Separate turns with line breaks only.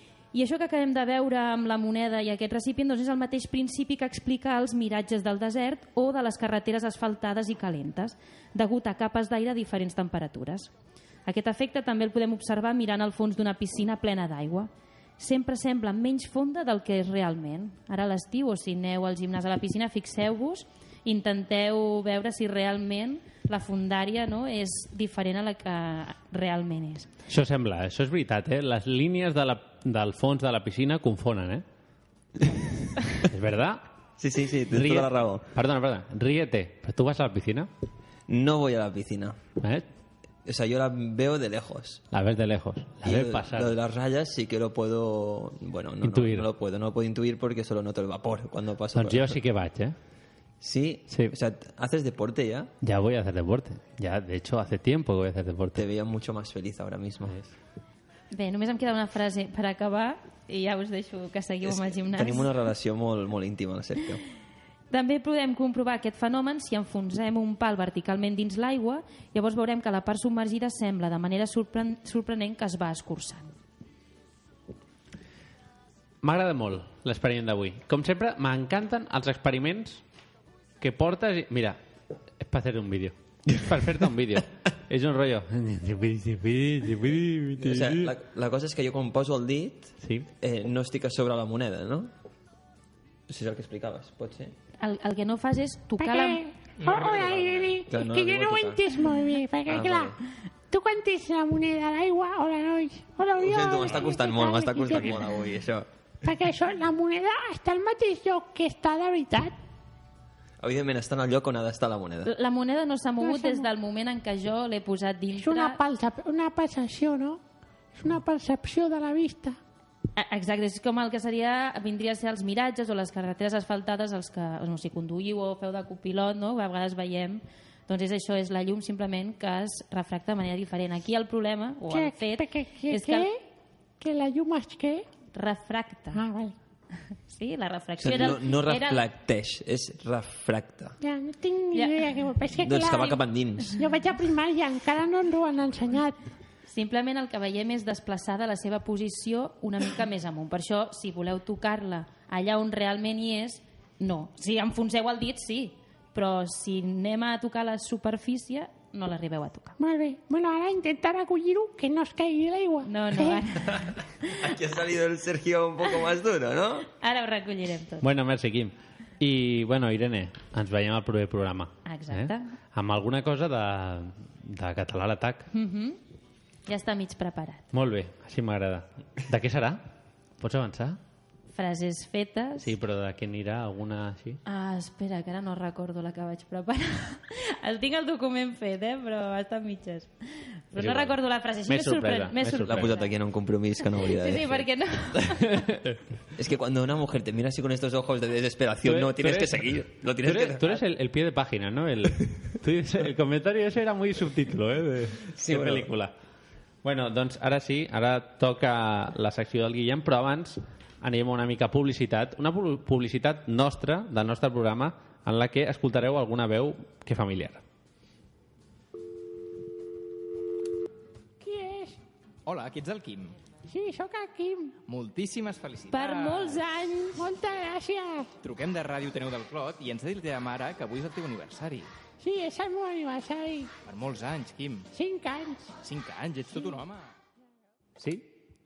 I això que acabem de veure amb la moneda i aquest recipient doncs és el mateix principi que explica els miratges del desert o de les carreteres asfaltades i calentes, degut a capes d'aire a diferents temperatures. Aquest efecte també el podem observar mirant al fons d'una piscina plena d'aigua. Sempre sembla menys fonda del que és realment. Ara a l'estiu, o si aneu al gimnàs a la piscina, fixeu-vos, intenteu veure si realment la fondària no, és diferent a la que realment és.
Això sembla, això és veritat, eh? Les línies de la, del fons de la piscina confonen, eh? és verdad?
Sí, sí, sí, tens tota la raó.
Perdona, perdona, ríete. Però tu vas a la piscina,
No voy a la piscina.
eh?
O sea, yo la veo de lejos.
La ves de lejos, la
Y
ves
lo-
pasar.
Lo de las rayas sí que lo puedo... Bueno, no, no,
Intuir.
no lo puedo. No lo puedo intuir porque solo noto el vapor cuando paso.
Doncs
por-
jo Pues sí que vaig, eh?
Sí,
Sí.
O sea, ¿haces deporte ya?
Ya voy a hacer deporte. Ya, de hecho, hace tiempo que voy a hacer
Te
deporte.
veía mucho más feliz ahora mismo.
Bé, només em queda una frase per acabar i ja us deixo que seguiu amb el gimnàs.
Tenemos una relación muy, muy íntima, Sergio.
També podem comprovar aquest fenomen si enfonsem un pal verticalment dins l'aigua, llavors veurem que la part submergida sembla de manera sorpren sorprenent que es va escurçant.
M'agrada molt l'experiment d'avui. Com sempre, m'encanten els experiments que portes... I... Mira, és per fer un vídeo. És per fer-te un vídeo. és un rotllo.
O sea, la, la cosa es que yo con poso el dit
Sí.
eh, no estic a sobre la moneda, no? Si és el que explicaves, pot ser?
El, el que no fas és tocar la...
Perquè... Oh, hola, Irene.
Clar,
és
no
que
la
jo
vull
no ho he
tocar.
entès molt bé, perquè,
Ah,
clar, tu quan tens la moneda a l'aigua, hola, nois, hola,
Ho
Oriol...
sento, m'està costant molt, m'està costant molt avui, això.
Perquè això, la moneda està al mateix lloc que està de veritat.
Evidentment, està en el lloc on ha d'estar la moneda.
La moneda no s'ha mogut
s'ha
des del moment en què jo l'he posat dintre...
És una, palsa, una percepció, no? És una percepció de la vista.
Ah, Exacte, és com el que seria, vindria a ser els miratges o les carreteres asfaltades, els que, no sé, si conduïu o feu de copilot, no? a vegades veiem... Doncs és això, és la llum simplement que es refracta de manera diferent. Aquí el problema, o el fet,
que, que,
és
que,
que
que la llum es que...
refracta.
Ah, vale.
Sí, la
O
refracció
sigui,
era...
no, no
era-
reflecteix, és refracta.
Ja, no tinc ni
Ja.
idea què vol. però És que,
Doncs
clar,
que va cap endins.
Jo vaig a primària, encara no ens ho han ensenyat.
Simplement el que veiem és desplaçar de la seva posició una mica més amunt. Per això, si voleu tocar-la allà on realment hi és, no. Si enfonseu el dit, sí. Però si anem a tocar la superfície, no l'arribeu a tocar.
Molt bé. Bueno, ara intentar acollir-ho que no es caigui l'aigua.
No, no,
Eh?
ara,
Aquí ha salido el Sergio un poco más duro, ¿no?
ara ho recollirem tot.
Bueno, merci, Quim. I, bueno, Irene, ens veiem al proper programa.
Exacte.
Eh? Amb alguna cosa de, de català a l'atac. Mm.
Mhm. Ja està mig preparat.
Molt bé, així m'agrada. De què serà? Pots avançar?
Frases fetes...
Sí, però de què anirà? Alguna així?
Ah, espera, que ara no recordo la que vaig preparar. El tinc el document fet, eh? però està a mitges. Però
És
no
igual.
recordo la frase. Així
Més
m'he sorpre-
sorpresa,
m'he
més
sorpresa.
La ha puesto aquí en un compromiso que no voy a
eh?
Sí, sí, perquè no...
Es que cuando una mujer te mira así con estos ojos de desesperación,
Tú- e-
no,
tú
tienes que
eres-
seguir. Lo
Tú
tienes
eres, tú
que...
eres el, el pie de página, ¿no? El, tú dices- el comentario ese era muy subtítulo, ¿eh? De,
Sí,
de
bueno.
película. Bueno, doncs ara sí, ara toca la secció del Guillem, però abans anem a una mica a publicitat. Una pu- publicitat nostra, del nostre programa, en la que escoltareu alguna veu que familiar.
Qui és?
Hola, aquí ets el Quim.
Sí, sóc el Quim.
Moltíssimes felicitats.
Ah.
per molts anys...
Moltes gràcies.
Truquem de Ràdio Teneu del Clot i ens ha dit la teva mare que avui és el teu aniversari.
Sí, és el meu aniversari.
Per molts anys, Quim.
Cinc anys.
Cinc anys, ets tot un home.
Sí?